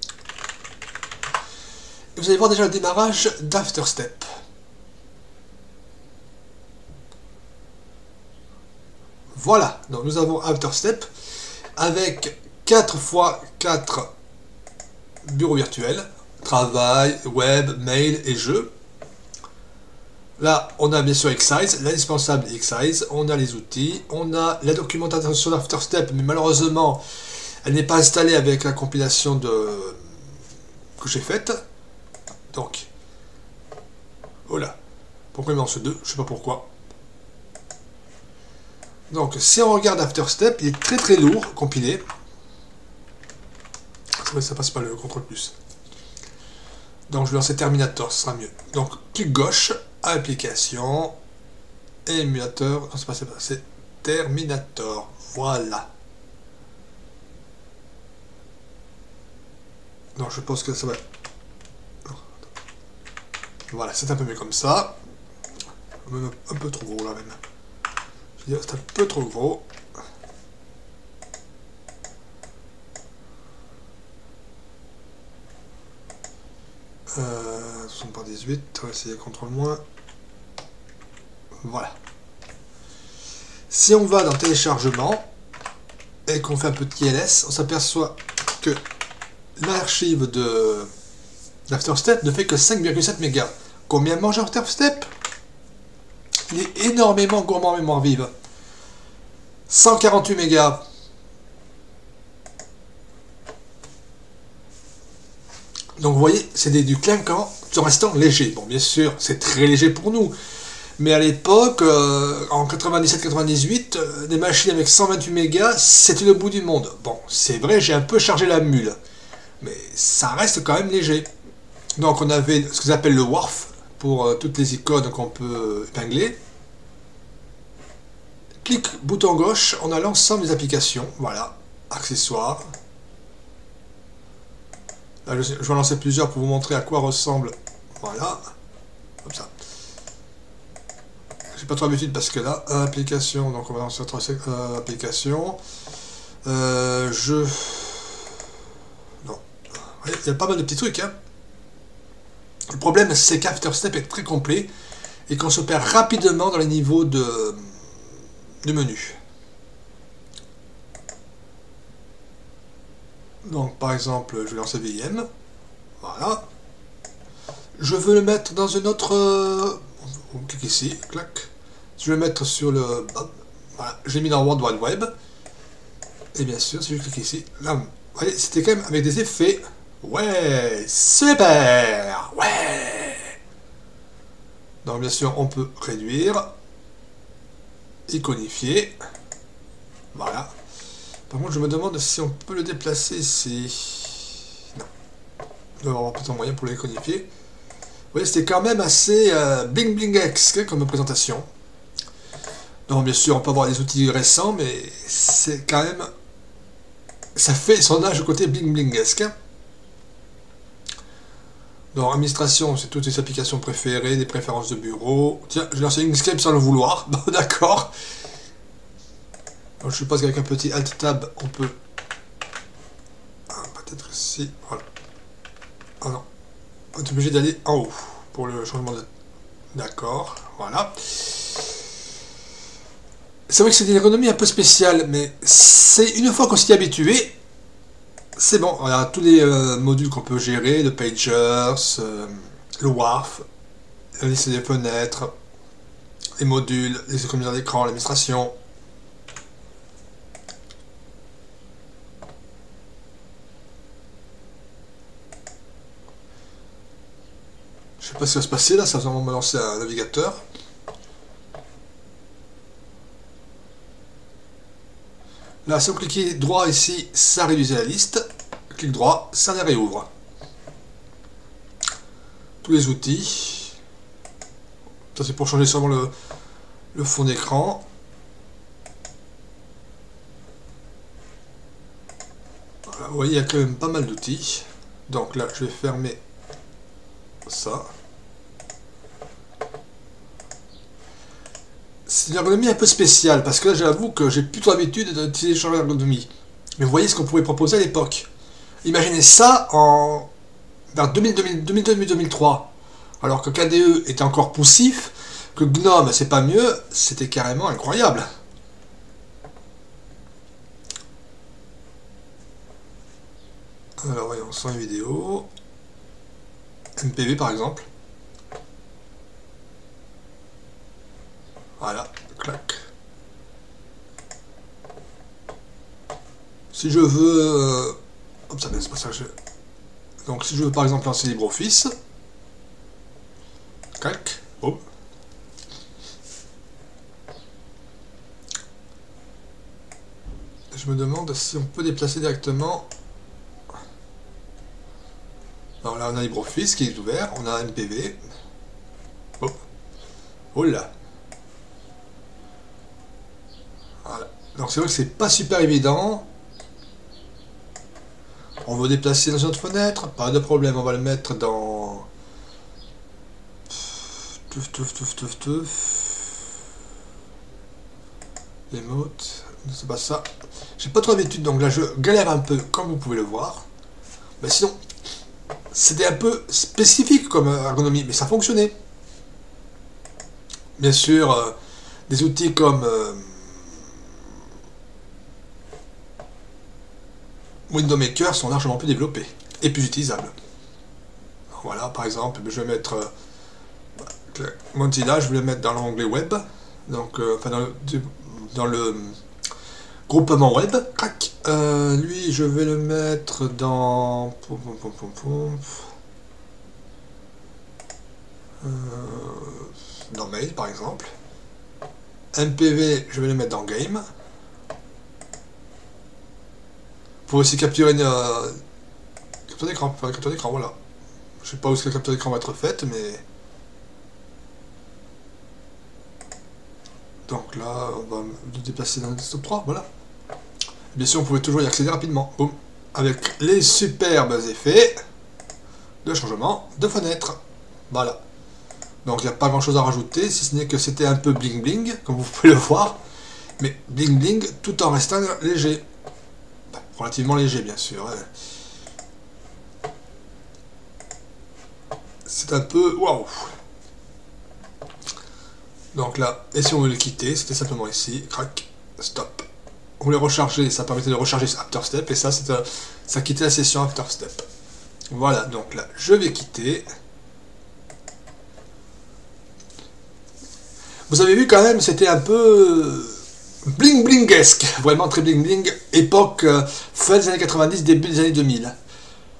Vous allez voir déjà le démarrage d'AfterStep. Voilà, donc nous avons AfterStep avec 4 fois 4 bureaux virtuels, travail, web, mail et jeux. Là, on a bien sûr Xsize, l'indispensable Xsize, on a les outils, on a la documentation d'AfterStep, mais malheureusement, elle n'est pas installée avec la compilation de... que j'ai faite. Donc, voilà. Pourquoi il ce 2 Je sais pas pourquoi. Donc, si on regarde After Step, il est très très lourd, compilé. Ça passe pas le contrôle plus. Donc, je vais lancer Terminator, ce sera mieux. Donc, clic gauche, application, émulateur. Non, c'est pas ça, c'est Terminator. Voilà. Donc, je pense que ça va. Voilà, c'est un peu mieux comme ça. Un peu trop gros là même c'est un peu trop gros. Euh, 60 par 18, on va essayer contrôle moins. Voilà. Si on va dans téléchargement et qu'on fait un petit ls, on s'aperçoit que l'archive de d'AfterStep ne fait que 5,7 mégas. Combien mange AfterStep il est énormément gourmand mémoire vive. 148 mégas. Donc vous voyez, c'est du clinquant tout en restant léger. Bon, bien sûr, c'est très léger pour nous. Mais à l'époque, euh, en 97-98, euh, des machines avec 128 mégas, c'était le bout du monde. Bon, c'est vrai, j'ai un peu chargé la mule. Mais ça reste quand même léger. Donc on avait ce qu'ils appellent le WARF, pour euh, toutes les icônes qu'on peut épingler. Clic bouton gauche, on a l'ensemble des applications. Voilà, accessoires. je vais en lancer plusieurs pour vous montrer à quoi ressemble. Voilà. comme ça. J'ai pas trop l'habitude parce que là, application, donc on va lancer notre euh, application. Euh, je... Non. Il y a pas mal de petits trucs, hein. Le problème, c'est qu'AfterStep est très complet et qu'on se perd rapidement dans les niveaux de, menu. Donc, par exemple, je vais lancer VIM. Voilà. Je veux le mettre dans une autre... Euh, on clique ici, clac. Je vais le mettre sur le... Voilà, j'ai mis dans World Wide Web. Et bien sûr, si je clique ici, là, vous voyez, c'était quand même avec des effets. Ouais, super Ouais Donc bien sûr, on peut réduire, iconifier. Voilà. Par contre, je me demande si on peut le déplacer ici. Non. Il doit avoir peut-être un moyen pour l'iconifier. Vous voyez, c'était quand même assez euh, bling bling X comme présentation. Donc bien sûr, on peut avoir des outils récents, mais c'est quand même... Ça fait son âge côté bling blingesque. Donc administration, c'est toutes les applications préférées, des préférences de bureau. Tiens, j'ai lancé Inkscape sans le vouloir. Bon, d'accord. Je suppose qu'avec un petit Alt Tab, on peut... Ah, peut-être ici, voilà. Ah non. On est obligé d'aller en haut pour le changement de... D'accord, voilà. C'est vrai que c'est une ergonomie un peu spéciale, mais c'est une fois qu'on s'y est habitué, c'est bon. On a tous les euh, modules qu'on peut gérer, le Pagers, euh, le WARF, la liste des fenêtres, les modules, les économies d'écran, l'administration, Je sais pas ce qui va se passer là, ça va me lancer un navigateur. Là, si on clique droit ici, ça réduit la liste. Clic droit, ça la réouvre. Tous les outils. Ça, c'est pour changer seulement le, le fond d'écran. vous voyez, il y a quand même pas mal d'outils. Donc là, je vais fermer ça. C'est une ergonomie un peu spéciale, parce que là j'avoue que j'ai plutôt l'habitude d'utiliser le changement d'ergonomie. Mais vous voyez ce qu'on pouvait proposer à l'époque. Imaginez ça en vers 2002-2003, alors que KDE était encore poussif, que GNOME c'est pas mieux, c'était carrément incroyable. Alors voyons, sans vidéo. MPV par exemple. Voilà, clac. Si je veux... Euh, hop, ça c'est pas ça que je... Donc si je veux par exemple lancer LibreOffice, clac, hop. Je me demande si on peut déplacer directement alors là, on a LibreOffice qui est ouvert, on a MPV. Oh, oh là Voilà. Donc c'est vrai que c'est pas super évident. On veut déplacer dans une autre fenêtre, pas de problème, on va le mettre dans... Touf, touf, touf, touf, touf. C'est pas ça. J'ai pas trop d'habitude, donc là je galère un peu, comme vous pouvez le voir. Mais sinon, c'était un peu spécifique comme ergonomie, mais ça fonctionnait. Bien sûr, euh, des outils comme euh, Window Maker sont largement plus développés et plus utilisables. Voilà, par exemple, je vais mettre euh, je vais le mettre dans l'onglet web, donc enfin dans le groupement web, crac. Euh, lui, je vais le mettre dans... Euh, dans mail, par exemple. MPV, je vais le mettre dans game. Pour aussi capturer une... Euh, capture d'écran, faire capture d'écran, voilà. Je sais pas où est-ce que la capture d'écran va être faite, mais... Donc là, on va le déplacer dans le desktop 3, voilà. Bien sûr, on pouvait toujours y accéder rapidement. Avec les superbes effets de changement de fenêtre. Voilà. Donc il n'y a pas grand chose à rajouter, si ce n'est que c'était un peu bling bling, comme vous pouvez le voir. Mais bling bling tout en restant léger. Relativement léger bien sûr. C'est un peu... Waouh Donc là, et si on veut le quitter, c'était simplement ici, crac, stop. On voulait recharger, ça permettait de recharger After Step, et ça, ça quittait la session After Step. Voilà, donc là, je vais quitter. Vous avez vu quand même, c'était un peu bling blingesque, vraiment très bling bling, époque euh, fin des années 90, début des années 2000.